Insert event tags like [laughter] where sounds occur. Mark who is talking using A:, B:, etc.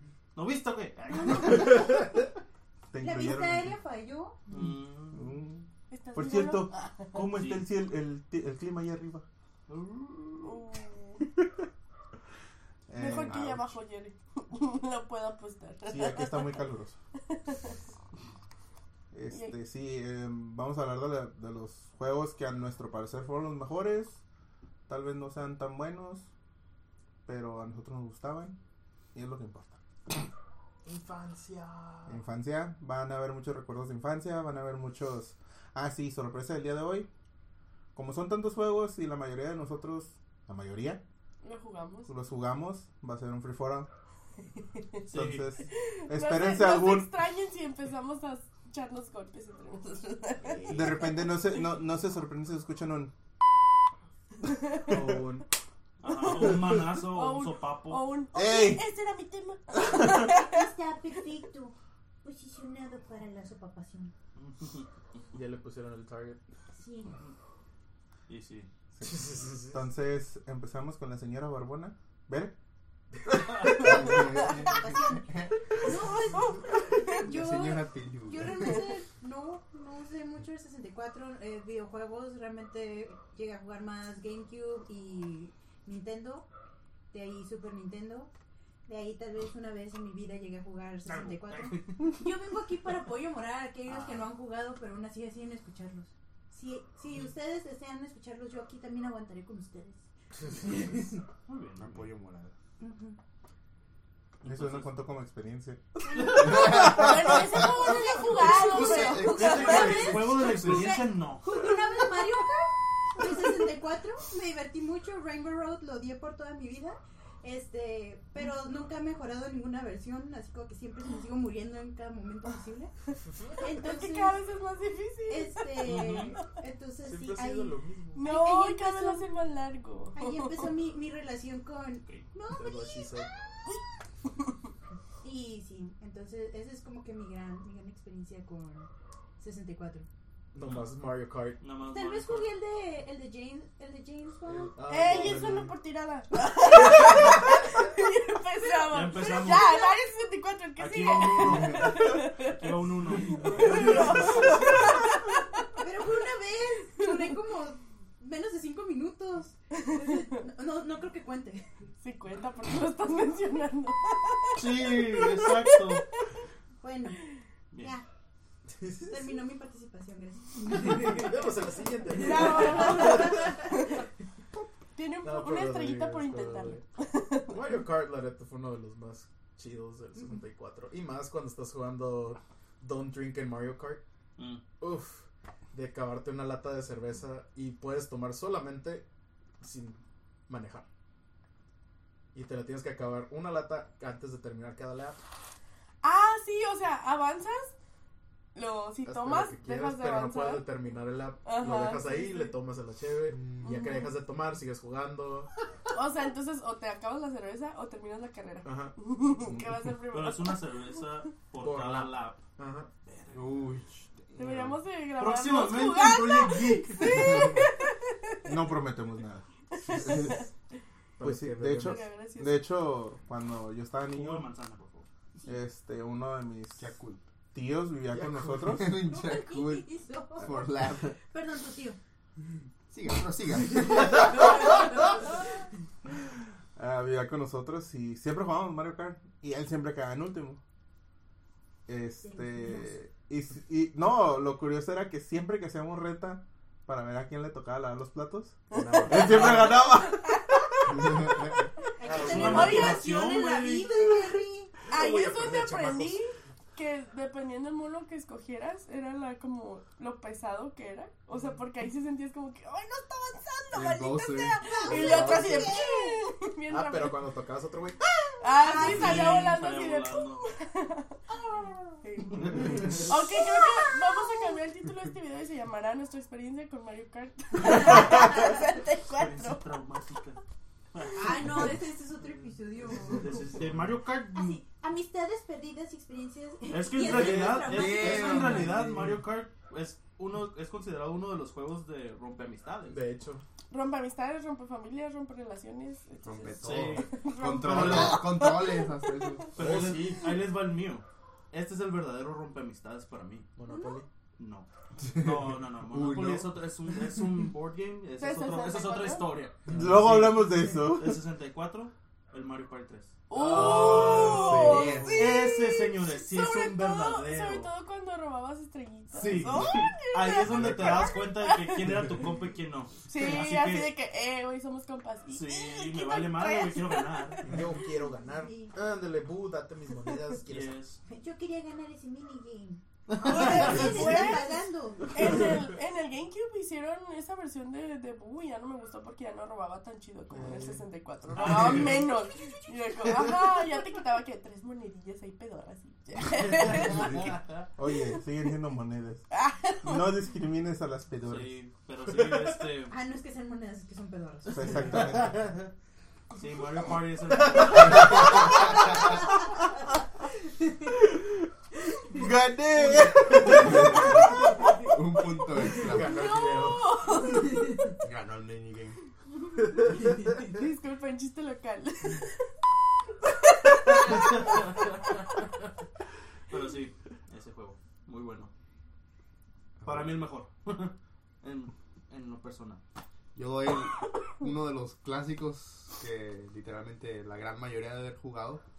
A: ¿No viste, güey?
B: Te
C: La
B: incluyeron.
C: vista aérea falló.
A: Mm.
B: Mm.
D: ¿Estás
B: Por
D: bien,
B: cierto,
D: no? Ah,
B: ¿cómo
A: Sí.
B: está el, cielo, el, ti- el clima ahí arriba?
D: uh,
B: Eh,
D: Mejor que ya
B: ah,
D: abajo, Jerry. [laughs] Lo puedo apostar.
B: Sí, aquí está muy
D: [laughs]
B: caluroso. Este, sí, eh, vamos a hablar de, la- de los juegos que a nuestro parecer fueron los mejores. Tal vez no sean tan buenos, pero a nosotros nos gustaban y es lo que importa.
E: Infancia.
A: Ah,
B: Infancia, van a haber muchos recuerdos de infancia, van a haber muchos... Ah, sí, sorpresa del día de hoy. Como son tantos juegos y la mayoría de nosotros, la mayoría,
D: Lo jugamos.
B: los jugamos, va a ser un free for all.
A: Sí.
B: Entonces,
D: No se-
B: espérense
D: no se
B: algún...
D: extrañen si empezamos a echarnos golpes entre nosotros.
B: De repente no se, no, no se sorprenden si escuchan un...
E: O un-
A: Ajá, o un manazo,
D: O
A: o un
D: un-
A: sopapo.
D: O un.
B: ¡Ey!
D: Este era mi tema.
C: Está perfecto. Posicionado para la sopapación.
E: Ya le pusieron el target.
C: Sí.
A: Y sí.
E: [laughs]
B: Entonces, empezamos con la señora Barbona. ¿Ver?
C: Sopapación. No, pues,
F: La
C: yo,
F: señora Pilu.
C: yo realmente no, no sé mucho de 64 eh, videojuegos. Realmente llegué a jugar más GameCube y Nintendo. De ahí Super Nintendo. De ahí tal vez una vez en mi vida llegué a jugar 64. Yo vengo aquí para apoyo moral a aquellos que no han jugado, pero aún así deciden escucharlos. Si, si ustedes desean escucharlos, yo aquí también aguantaré con ustedes.
A: Muy bien.
F: Apoyo moral.
B: Eso no contó como experiencia.
D: Bueno, ese juego no lo he jugado, pero.
A: Fíjate que el juego de la experiencia no.
C: Jugué una vez Mario Kart de 64, me divertí mucho, Rainbow Road lo odié por toda mi vida. Este, pero nunca he mejorado ninguna versión, así como que siempre me sigo muriendo en cada momento posible.
D: Es
C: Entonces,
D: que [laughs] cada vez es más difícil.
C: este, entonces sí,
E: Siempre ha
C: ahí,
E: sido lo mismo.
D: No,
C: Ahí- ahí
D: y cada vez lo
C: empezó-
D: hace más largo.
C: ahí empezó mi, mi relación con... No,
E: That's what she said.
C: Y sí, entonces esa es como que mi gran, mi gran experiencia con 64.
E: Nomás Mario Kart.
A: Nada más.
C: Tal vez
A: Mario
C: jugué el de, el de James, el de James Bond.
E: Ah,
D: ¡Ey,
E: no,
D: es
E: no,
D: Eh, solo
E: no.
D: por tirada! ya empezamos.
A: Ya empezamos.
D: Ya, el área 64, ¿qué
A: Kart. Aquí
D: sigue?
A: va un uno. Aquí va un uno.
C: Pero fue una vez, duré como menos de 5 minutos. Entonces, no, no creo que cuente.
D: 50, ¿por qué lo estás mencionando?
A: Sí, exacto.
C: Bueno,
A: Bien.
C: ya, terminó mi participación, gracias.
E: [laughs] Vamos a la siguiente.
D: Bravo. Tiene un-
E: No, pero
D: una
E: dale,
D: estrellita por
E: dale.
D: intentarlo.
E: Mario Kart, la neta, fue uno de los más chidos del 64. Y más cuando estás jugando Don't Drink en Mario Kart.
A: Mm.
E: Uf, de acabarte una lata de cerveza y puedes tomar solamente sin manejar. Y te la tienes que acabar una lata antes de terminar cada lap.
D: Ah, sí, o sea, avanzas, lo, si
E: Hasta lo
D: tomas,
E: que quieras,
D: dejas de
E: pero no
D: avanzar.
E: puedes terminar el lap. lo
D: Ajá,
E: dejas
D: sí,
E: ahí,
D: sí.
E: le tomas a la cheve.
B: Mm,
E: Y ya que
D: Ujú.
E: dejas de tomar, sigues jugando.
D: O sea, entonces o te acabas la cerveza o terminas la carrera. [laughs]
E: Ajá,
D: ¿Qué va a ser
A: Pero
D: primero?
A: es una cerveza por,
E: Por
A: cada
E: lap.
A: lap.
E: ajá.
B: Uy.
D: Deberíamos de grabar
A: Próximamente
D: jugando.
A: en Project Geek.
B: No prometemos nada. Pues sí,
E: Para que
B: de hecho-
E: veamos.
D: Porque ahora sí es-
B: De hecho, cuando yo estaba
A: Jugo de
B: niño,
A: manzana, por favor.
B: este, uno de mis
F: Yakul.
B: tíos vivía con
F: [laughs]
B: nosotros.
C: [laughs]
F: Yakul for life.
C: Perdón, tu tío.
F: [laughs] Siga, prosiga.
B: Ah, vivía con nosotros y siempre jugábamos Mario Kart y él siempre quedaba en último. Este y, s- y- no, lo curioso era que siempre que hacíamos reta para ver a quién le tocaba lavar los platos,
E: Ganaba.
B: él siempre ganaba.
C: Hay
E: Claro,
C: que
E: es
C: tener
D: una
C: motivación en la
A: motivación,
C: vida, Harry.
D: [laughs] Ahí
E: voy a
D: es donde
E: aprender,
D: aprendí que dependiendo del mono que escogieras, era la, como lo pesado que era. O sea, porque ahí sí sentías como que, ¡ay, no está avanzando,
F: El
D: maldita
F: Bowser.
D: sea! Y la otra así de, bien
E: Ah,
D: rápido.
E: pero cuando tocabas otro güey.
D: Ah, sí, salía volando
A: Sale
D: así de,
A: volando.
D: Sí. Ok, creo que vamos a cambiar el título de este video y se llamará Nuestra experiencia con Mario Kart [laughs] 64.
A: Experiencia traumática.
C: Ah, no, ese, ese Este es otro episodio.
A: De Mario Kart.
D: Ah,
C: Así, amistades perdidas, experiencias. [laughs]
A: Es que en
C: experiencias
A: realidad, es,
C: traumáticas.
A: es que en
F: Damn.
A: realidad Mario Kart es uno es considerado uno de los juegos de rompeamistades.
E: De hecho,
D: Rompe amistades, rompe familias, rompe relaciones. entonces,
F: todo.
A: Sí.
D: rompe-
F: Controles, controles. hasta eso.
A: Pero
E: Oh,
A: ahí, les-
E: sí.
A: ahí les va el mío. Este es el verdadero rompeamistades para mí.
E: Monopoly.
B: [laughs]
A: No. No, no, no. Monopoly
F: no.
A: es, otro, es, un, es un board game. Esa es,
D: ¿De
A: otro- esa es otra
D: 64?
A: historia.
B: Luego
A: Sí.
B: hablamos de eso.
A: El 64, el Mario Kart 3.
D: ¡Oh!
F: sí.
D: sí.
A: Ah, Ese, señores, sí
D: sobre
A: es un
D: todo,
A: verdadero.
D: Sobre todo cuando robabas estrellitas.
A: [laughs] Sí.
D: ¡Oh!
A: Ahí es donde te das cuenta de que quién era tu compa y quién no.
D: Sí,
A: Así
D: así,
A: que-
D: de "Eh, que, eh, güey, somos compas. Y-
A: Sí,
D: y-
A: me
D: y-
A: vale madre, güey,
D: traes-
A: quiero
D: [laughs]
A: ganar.
E: Yo quiero ganar.
C: Sí.
E: Ándale, Bu, date mis monedas. ¿Quieres
A: [laughs] Yes.
C: Yo quería ganar ese minigame.
D: Pues, [laughs] Güey,
C: Ustedes están
D: güey,
C: pagando.
D: En el, en el GameCube hicieron esa versión de, de Boo y ya no me gustó porque ya no robaba tan chido como en el 64. Robaba menos. Y yo como, ajá, ya te quitaba que tres monedillas ahí pedoras.
B: Oye, siguen siendo monedas. No discrimines a las pedoras.
A: Sí, pero sí,
D: [laughs]
A: este.
C: Ah, no es que sean monedas, es que son pedorros.
B: O sea, Exactamente.
A: Sí, Mario Party es el.
B: ¡Gané!
F: Un punto extra.
E: ganar dinero?
F: Ganó el Nene Game.
D: [laughs] Disculpen, chiste local.
A: Pero sí, ese juego. Muy bueno. Para mí el mejor. [laughs] en, en lo personal.
F: Yo doy uno de los clásicos que literalmente la gran mayoría debe haber jugado.